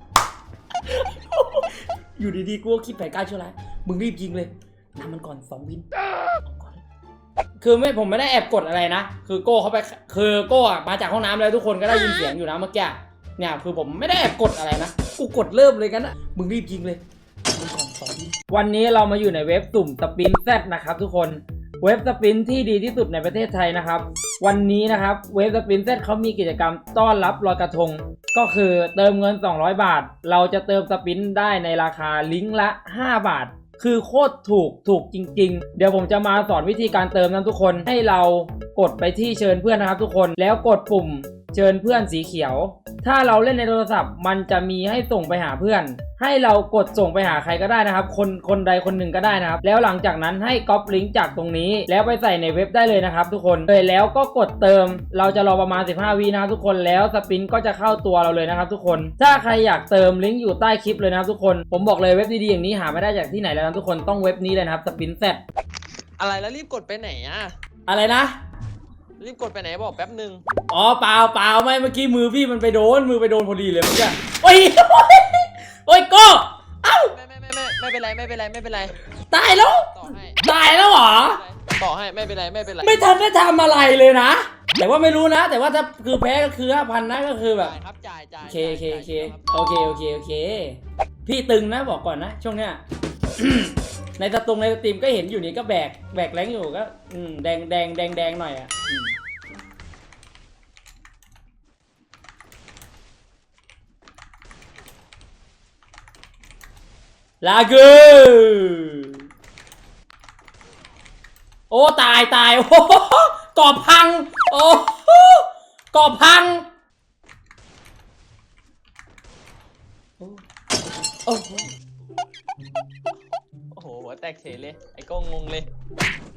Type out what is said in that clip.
อยู่ดีๆกูก็คิดแผนการชั่วร้ายมึงรีบยิงเลยนำมันก่อนสองวินคือไม่ผมไม่ได้แอบกดอะไรนะ คือโก้เขาไปคือโก้อะมาจากห้องน้ำแล้วทุกคนก็ได้ยินเสียงอยู่นะเมื่อกี้เนี่ยคือผมไม่ได้แอบกดอะไรนะ กูกดเริ่มเลยกันนะมึงรีบยิงเลย วันนี้เรามาอยู่ในเว็บตุ่มตะปินแซดนะครับทุกคน เว็บสปินที่ดีที่สุดในประเทศไทยนะครับ วันนี้นะครับเว็บสปินเซตเขามีกิจกรรมต้อนรับลอยกระทง ก็คือเติมเงิน 200 บาท เราจะเติมสปินได้ในราคาลิงก์ละ 5 บาท คือโคตรถูกถูกจริง ๆ เดี๋ยวผมจะมาสอนวิธีการเติมนะทุกคนให้เรากดไปที่เชิญเพื่อนนะครับทุกคนแล้วกดปุ่ม เชิญเพื่อนสีเขียว ถ้าเราเล่นในโทรศัพท์ มันจะมีให้ส่งไปหาเพื่อน ให้เรากดส่งไปหาใครก็ได้นะครับ คนคนใดคนหนึ่งก็ได้นะครับ แล้วหลังจากนั้นให้ก๊อปลิงก์จากตรงนี้ แล้วไปใส่ในเว็บได้เลยนะครับทุกคนเลยแล้วก็กดเติม เราจะรอประมาณ 15วินะครับทุกคนแล้วสปินก็จะเข้าตัวเราเลยนะครับทุกคน ถ้าใครอยากเติมลิงก์อยู่ใต้คลิปเลยนะครับทุกคน ผมบอกเลยเว็บดีๆอย่างนี้หาไม่ได้จากที่ไหนแล้วนะทุกคนต้องเว็บนี้เลยนะครับสปินเซตอะไรแล้วรีบกดไปไหนอะอะไรนะ รีบกดไปไหนบอกแป๊บหนึ่งอ๋อเปล่าเปล่าไม่เมื่อกี้มือพี่มันไปโดนมือไปโดนพอดีเลยเมื่อกี้โอ้ยโอ้ยโก้เอ้าไม่ไม่ไม่ไม่ไม่เป็นไรไม่เป็นไรไม่เป็นไรตายแล้วต่อให้ตายแล้วเหรอต่อให้ไม่เป็นไรไม่เป็นไรไม่ทันได้ทำอะไรเลยนะ แต่ว่าไม่รู้นะ แต่ว่าถ้าคือแพ้ก็คือห้าพันนะก็คือแบบจ่ายครับจ่ายจ่ายโอเคโอเคโอเคจ่ายโอเคโอเคโอเค พี่ตึงนะบอกก่อนนะช่วงเนี้ย ในสตรงในสตรีมก็เห็นอยู่นี่ก็แบกแบกแรงอยู่ก็อืมแดงแดงแดงแดงหน่อยอะอืมลากูโอ้ตายตายโอ้โหกอบพัง โอ้โหกอบพังโอ้โอ้ ตกเฉยเลย ไอ้ก้องงงเลย